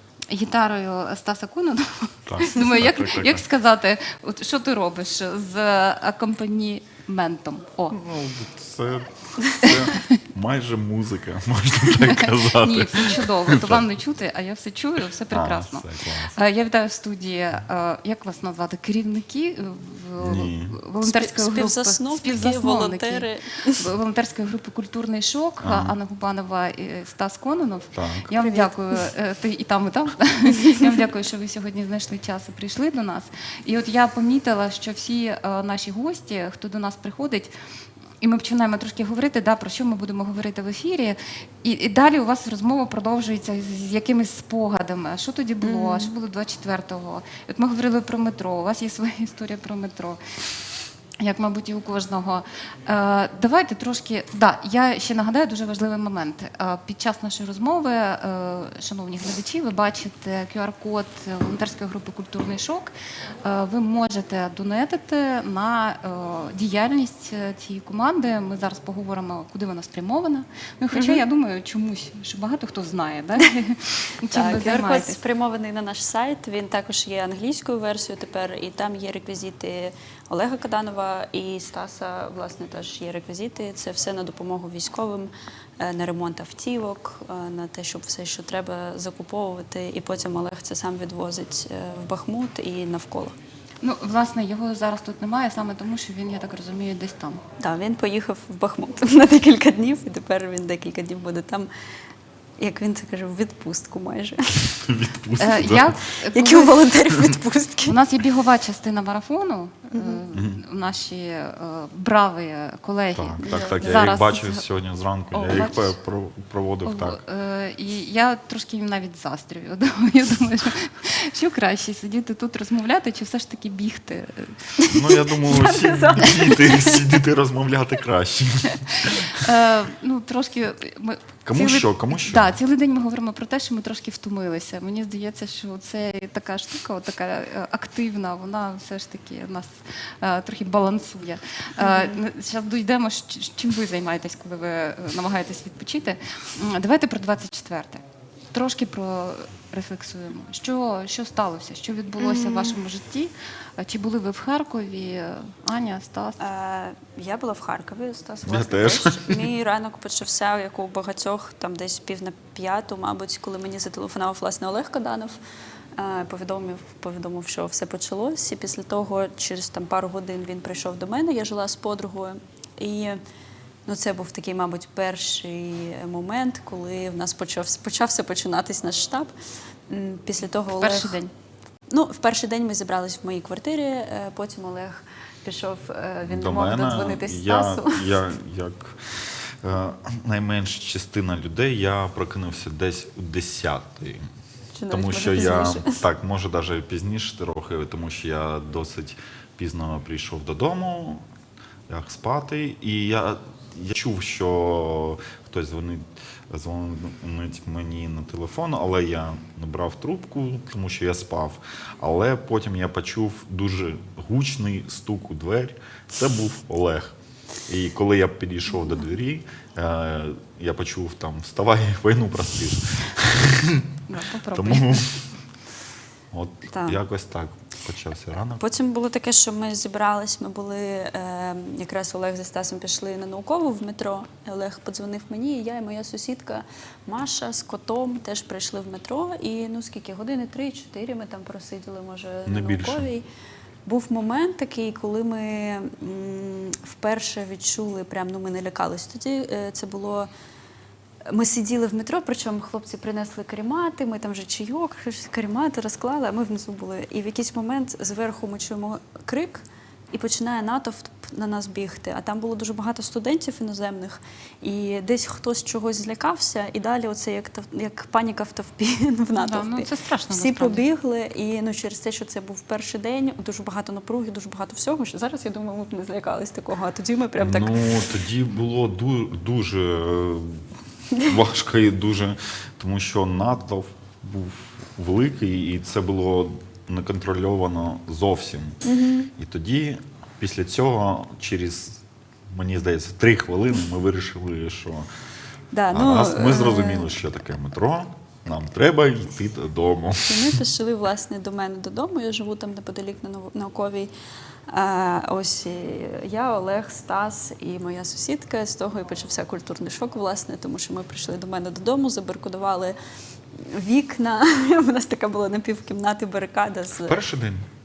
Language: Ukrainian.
гітарою Стаса Куна. Так, Думаю, як, так, так, так, як так. сказати, от що ти робиш з акомпаніментом? О, Ну, це, це майже музика, можна так казати. ні, все чудово. То вам не чути, а я все чую, все прекрасно. А, все клас. Е, Я вітаю в студії. е, Як вас назвати? Керівники Ні. волонтерської групи Співзасновники, волонтери. волонтерської групи Культурний шок Ага. Анна Губанова і Стас Кононов. Так. Я вам дякую. е, Ти і там, і там. Я вам дякую, що ви сьогодні знайшли час і прийшли до нас. І от я помітила, що всі е, наші гості, хто до нас приходить. І ми починаємо трошки говорити, да, про що ми будемо говорити в ефірі. І, і далі у вас розмова продовжується з, з якимись спогадами. Що тоді було? А Що було 24-го? От ми говорили про метро. У вас є своя історія про метро. Як, мабуть, і у кожного. Е, давайте трошки. Да, я ще нагадаю дуже важливий момент. Е, під час нашої розмови, е, шановні глядачі, ви бачите QR-код волонтерської групи Культурний шок. Ви можете донетити на діяльність цієї команди. Ми зараз поговоримо, куди вона спрямована. Ну, хоча я думаю, чомусь, що багато хто знає, да? чим ви QR-код спрямований на наш сайт. Він також є англійською версією тепер, і там є реквізити Олега Каданова і Стаса. Власне, теж є реквізити. Це все на допомогу військовим, е, на ремонт автівок, е, на те, щоб все, що треба, закуповувати. І потім Олег це сам відвозить е, в Бахмут і навколо. Ну, власне, його зараз тут немає, саме тому, що він, я так розумію, десь там. Так, він поїхав в Бахмут на декілька днів, і тепер він декілька днів буде там. Як він це каже, в відпустку майже. Відпустку, Е, я, Які коли- у волонтерів відпустки. У нас є бігова частина марафону. Е, Наші е, браві колеги Так, так, так. Я зараз їх бачив сьогодні зранку, О, я їх бачиш? про- проводив так. Е, І я трошки їм навіть застрію. Я думаю, що, що краще сидіти тут розмовляти, чи все ж таки бігти. Ну, я думаю, сидіти, сидіти розмовляти краще. Е, Ну, трошки ми Кому що, кому що? Так, цілий день ми говоримо про те, що ми трошки втомилися. Мені здається, що це така штука, от така е, активна, вона все ж таки нас е, трохи балансує. Зараз дійдемо, чим ви займаєтесь, коли ви е, намагаєтесь відпочити. Давайте про 24 Трошки прорефлексуємо. Що, що сталося? Що відбулося в вашому житті? Чи були ви в Харкові? Аня, Стас? Е, Я була в Харкові, Стас Я власне, теж. Мій ранок почався, як у багатьох, там десь пів на п'яту, мабуть, коли мені зателефонував власне Олег Каданов. е, Повідомив, повідомив, що все почалось. І після того, через там пару годин він прийшов до мене. Я жила з подругою. І ну, це був такий, мабуть, перший момент, коли в нас почався, почався починатись наш штаб. Після того Олег... Перший день. Ну, в перший день ми зібрались в моїй квартирі, е, потім Олег пішов, е, він До не мог мене додзвонитись я, Стасу. я як е, найменша частина людей, я прокинувся десь у 10 Чи навіть, Тому може, що я пізніше. так, може навіть пізніше трохи, тому що я досить пізно прийшов додому, ляг спати, і я, я чув, що хтось дзвонить, дзвонить мені на телефон, але я не брав трубку, тому що я спав. Але потім я почув дуже гучний стук у двері. Це був Олег. І коли я підійшов до двері, е, я почув там вставай, війну проспиш. Тому от якось так почався ранок. Потім було таке, що ми зібрались, ми були е, якраз Олег зі Стасом пішли на наукову в метро. Олег подзвонив мені, і я і моя сусідка Маша з котом теж прийшли в метро. І ну скільки години, три-чотири ми там просиділи, може, на науковій. Був момент такий, коли ми м, вперше відчули, прям ну ми не лякались. Тоді е, це було. Ми сиділи в метро, причому хлопці принесли карімати, ми там вже чайок, щось карімати розклали, а ми внизу були. І в якийсь момент зверху ми чуємо крик, і починає натовп на нас бігти. А там було дуже багато студентів іноземних, і десь хтось чогось злякався, і далі оце як як паніка в товпі в натовпі. ну, це страшно, Всі насправді. побігли, і ну через те, що це був перший день, дуже багато напруги, дуже багато всього. Що зараз я думаю, ми б не злякались такого. А тоді ми прям так Ну тоді було ду- дуже е, важко і дуже, тому що натовп був великий, і це було неконтрольовано зовсім. І тоді після цього, через, мені здається, три хвилини ми вирішили, що Да, гаразд, ми е, зрозуміли, що таке метро, нам треба йти додому. І ми пішли власне до мене додому. Я живу там неподалік на Нау- науковій. А, ось я, Олег, Стас і моя сусідка. З того і почався культурний шок, власне, тому що ми прийшли до мене додому, забаркодували вікна. У нас така була напівкімнати барикада з Перший день.